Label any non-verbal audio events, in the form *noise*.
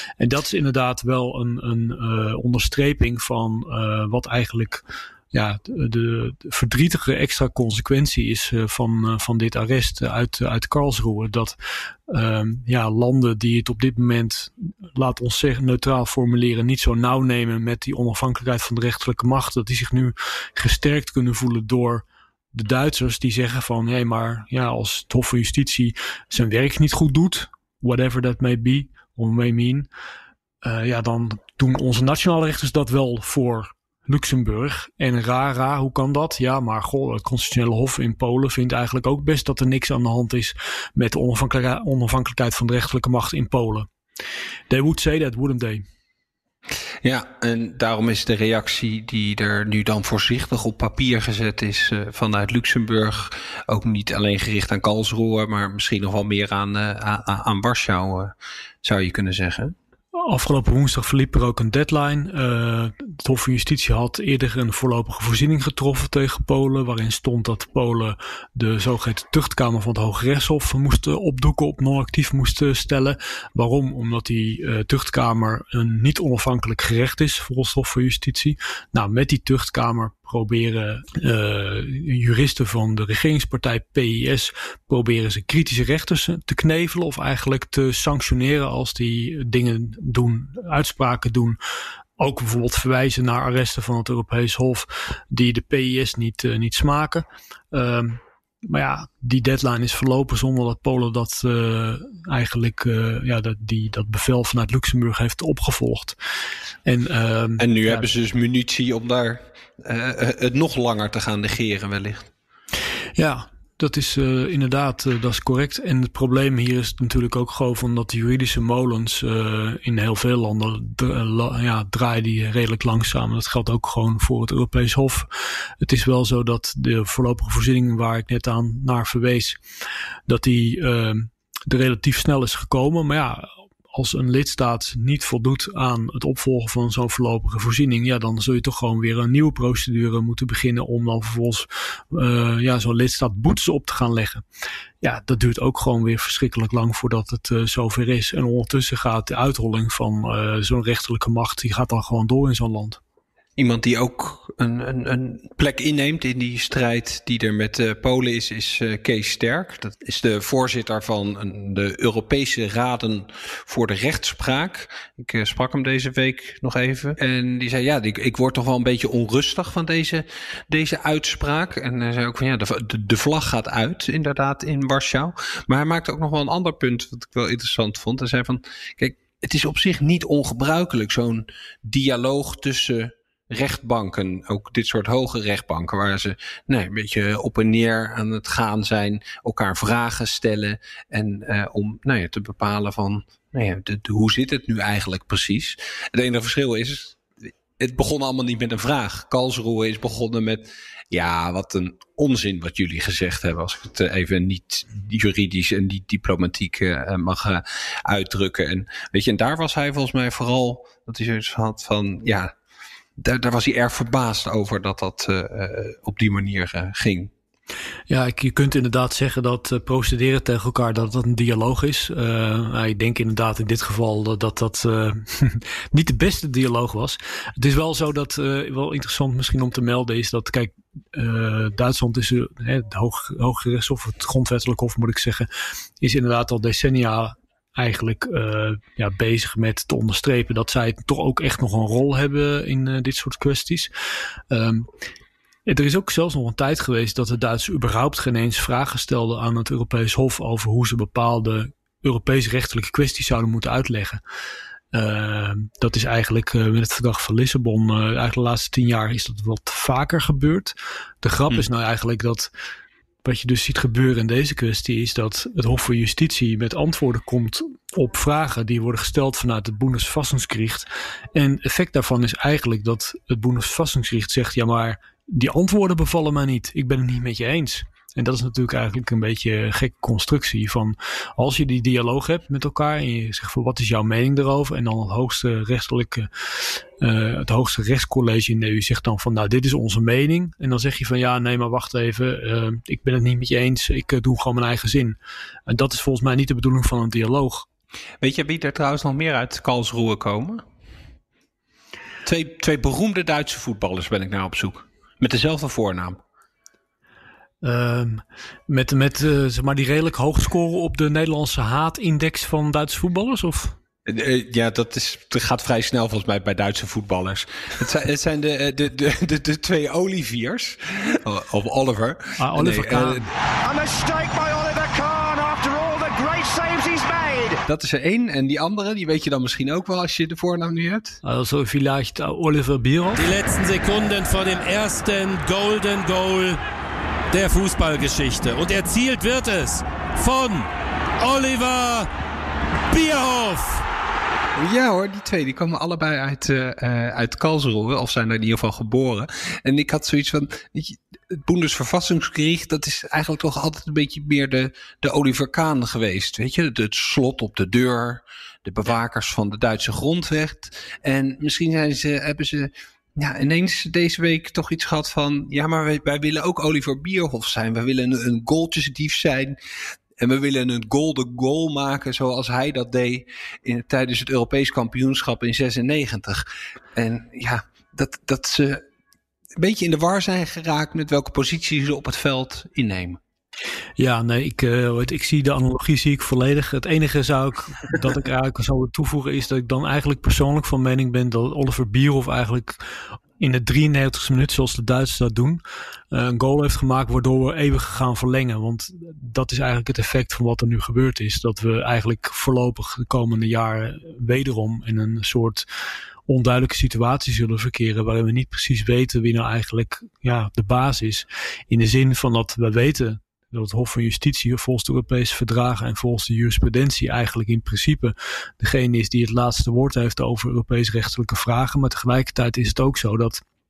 En dat is inderdaad wel een, een uh, onderstreping van uh, wat eigenlijk ja, de, de, verdrietige extra consequentie is van, van dit arrest uit, uit Karlsruhe. Dat um, ja, landen die het op dit moment, laat ons zeggen, neutraal formuleren, niet zo nauw nemen met die onafhankelijkheid van de rechterlijke macht, dat die zich nu gesterkt kunnen voelen door de Duitsers die zeggen van, hé, hey, maar ja, als het Hof van Justitie zijn werk niet goed doet, whatever that may be, or may mean, uh, ja, dan doen onze nationale rechters dat wel voor Luxemburg. En raar, hoe kan dat? Ja, maar goh, het constitutionele hof in Polen vindt eigenlijk ook best dat er niks aan de hand is met de onafhankelijkheid van de rechterlijke macht in Polen. They would say that, wouldn't they? Ja, en daarom is de reactie die er nu dan voorzichtig op papier gezet is uh, vanuit Luxemburg ook niet alleen gericht aan Karlsruhe, maar misschien nog wel meer aan, uh, aan, aan Warschau, uh, zou je kunnen zeggen. Afgelopen woensdag verliep er ook een deadline. Uh, het Hof van Justitie had eerder een voorlopige voorziening getroffen tegen Polen, waarin stond dat Polen de zogeheten tuchtkamer van het Hoge Rechtshof moest opdoeken, op non-actief moest stellen. Waarom? Omdat die tuchtkamer een niet onafhankelijk gerecht is volgens het Hof van Justitie. Nou, met die tuchtkamer proberen juristen van de regeringspartij PIS proberen ze kritische rechters te knevelen of eigenlijk te sanctioneren als die dingen doen, uitspraken doen. Ook bijvoorbeeld verwijzen naar arresten van het Europees Hof die de PIS niet, uh, niet smaken. Uh, maar ja, die deadline is verlopen zonder dat Polen dat uh, eigenlijk uh, ja, dat, die, dat bevel vanuit Luxemburg heeft opgevolgd. En, uh, en nu ja, hebben ze dus munitie om daar het nog langer te gaan negeren wellicht. Ja, dat is uh, inderdaad, uh, dat is correct. En het probleem hier is natuurlijk ook gewoon dat de juridische molens uh, in heel veel landen ja, draaien die redelijk langzaam. Dat geldt ook gewoon voor het Europees Hof. Het is wel zo dat de voorlopige voorziening waar ik net aan naar verwees, dat die er relatief snel is gekomen. Maar ja, als een lidstaat niet voldoet aan het opvolgen van zo'n voorlopige voorziening, ja, dan zul je toch gewoon weer een nieuwe procedure moeten beginnen om dan vervolgens uh, ja, zo'n lidstaat boetes op te gaan leggen. Ja, dat duurt ook gewoon weer verschrikkelijk lang voordat het uh, zover is. En ondertussen gaat de uitholling van uh, zo'n rechterlijke macht, die gaat dan gewoon door in zo'n land. Iemand die ook een, een, een, plek inneemt in die strijd die er met uh, Polen is, is uh, Kees Sterk. Dat is de voorzitter van de Europese Raden voor de Rechtspraak. Ik uh, sprak hem deze week nog even. En die zei, ja, ik, ik word toch wel een beetje onrustig van deze, deze uitspraak. En hij zei ook van, ja, de, de, de vlag gaat uit, inderdaad, in Warschau. Maar hij maakte ook nog wel een ander punt, wat ik wel interessant vond. Hij zei van, kijk, het is op zich niet ongebruikelijk, zo'n dialoog tussen rechtbanken, ook dit soort hoge rechtbanken, waar ze nee, een beetje op en neer aan het gaan zijn, elkaar vragen stellen en uh, om nou ja, te bepalen van nou ja, hoe zit het nu eigenlijk precies. Het enige verschil is, het begon allemaal niet met een vraag. Karlsruhe is begonnen met, ja, wat een onzin wat jullie gezegd hebben, als ik het eh, even niet juridisch en niet diplomatiek uh, mag uitdrukken. En weet je, en daar was hij volgens mij vooral, dat hij zoiets had van, ja, daar, daar was hij erg verbaasd over dat dat uh, op die manier uh, ging. Ja, je kunt inderdaad zeggen dat procederen tegen elkaar dat dat een dialoog is. Uh, ik denk inderdaad in dit geval dat dat, *laughs* niet de beste dialoog was. Het is wel zo dat, wel interessant misschien om te melden is dat, kijk, Duitsland is, het hoog, het grondwettelijk hof moet ik zeggen, is inderdaad al decennia eigenlijk uh, ja, bezig met te onderstrepen dat zij toch ook echt nog een rol hebben in uh, dit soort kwesties. Um, er is ook zelfs nog een tijd geweest dat de Duitsers überhaupt geen eens vragen stelden aan het Europees Hof over hoe ze bepaalde Europese rechtelijke kwesties zouden moeten uitleggen. Uh, dat is eigenlijk uh, met het verdrag van Lissabon, uh, eigenlijk de laatste tien jaar is dat wat vaker gebeurd. De grap hm. is nou eigenlijk dat wat je dus ziet gebeuren in deze kwestie is dat het Hof voor Justitie met antwoorden komt op vragen die worden gesteld vanuit het Bundesverfassungsgericht. En effect daarvan is eigenlijk dat het Bundesverfassungsgericht zegt: ja, maar die antwoorden bevallen mij niet. Ik ben het niet met je eens. En dat is natuurlijk eigenlijk een beetje een gekke constructie van als je die dialoog hebt met elkaar en je zegt van wat is jouw mening erover en dan het hoogste rechtelijke, uh, het hoogste rechtscollege in de EU zegt dan van nou dit is onze mening en dan zeg je van ja nee maar wacht even uh, ik ben het niet met je eens ik uh, doe gewoon mijn eigen zin. En dat is volgens mij niet de bedoeling van een dialoog. Weet je wie er trouwens nog meer uit Karlsruhe komen? Twee, twee beroemde Duitse voetballers ben ik naar op zoek. Met dezelfde voornaam. Um, met met uh, zeg maar die redelijk hoog scoren op de Nederlandse haatindex van Duitse voetballers? Of? Uh, ja, dat, is, dat gaat vrij snel volgens mij bij Duitse voetballers. Het zijn, het zijn de, de, de, de, de twee Oliviers. Of Oliver. Ah, Oliver nee, Kahn. A mistake by Oliver Kahn after all the great saves he's made. Dat is er één. En die andere, die weet je dan misschien ook wel als je de voornaam nu hebt. Also vielleicht Oliver Bierhoff. Die letzten Sekunden vor dem ersten Golden Goal der Fußballgeschichte. Und erzielt wird es von Oliver Bierhoff. Ja hoor, die twee die komen allebei uit, uh, uit Karlsruhe, of zijn er in ieder geval geboren. En ik had zoiets van, je, het Bundesverfassungsgericht, dat is eigenlijk toch altijd een beetje meer de, de Oliver Kahn geweest. Weet je, het, het slot op de deur, de bewakers van de Duitse grondweg. En misschien zijn ze, hebben ze ja, ineens deze week toch iets gehad van... ja, maar wij, willen ook Oliver Bierhoff zijn. We willen een, een goaltjesdief zijn. En we willen een golden goal maken zoals hij dat deed in, tijdens het Europees kampioenschap in 96. En ja, dat, dat ze een beetje in de war zijn geraakt met welke positie ze op het veld innemen. Ja, nee, ik, uh, ik zie de analogie zie ik volledig. Het enige zou ik, *laughs* dat ik eigenlijk zou toevoegen is dat ik dan eigenlijk persoonlijk van mening ben dat Oliver Bierhoff eigenlijk in de 93 e minuut, zoals de Duitsers dat doen, uh, een goal heeft gemaakt waardoor we eeuwig gaan verlengen. Want dat is eigenlijk het effect van wat er nu gebeurd is. Dat we eigenlijk voorlopig de komende jaren wederom in een soort onduidelijke situatie zullen verkeren waarin we niet precies weten wie nou eigenlijk ja, de baas is. In de zin van dat we weten dat het Hof van Justitie volgens de Europese verdragen en volgens de jurisprudentie eigenlijk in principe degene is die het laatste woord heeft over Europees rechtelijke vragen. Maar tegelijkertijd is het ook zo dat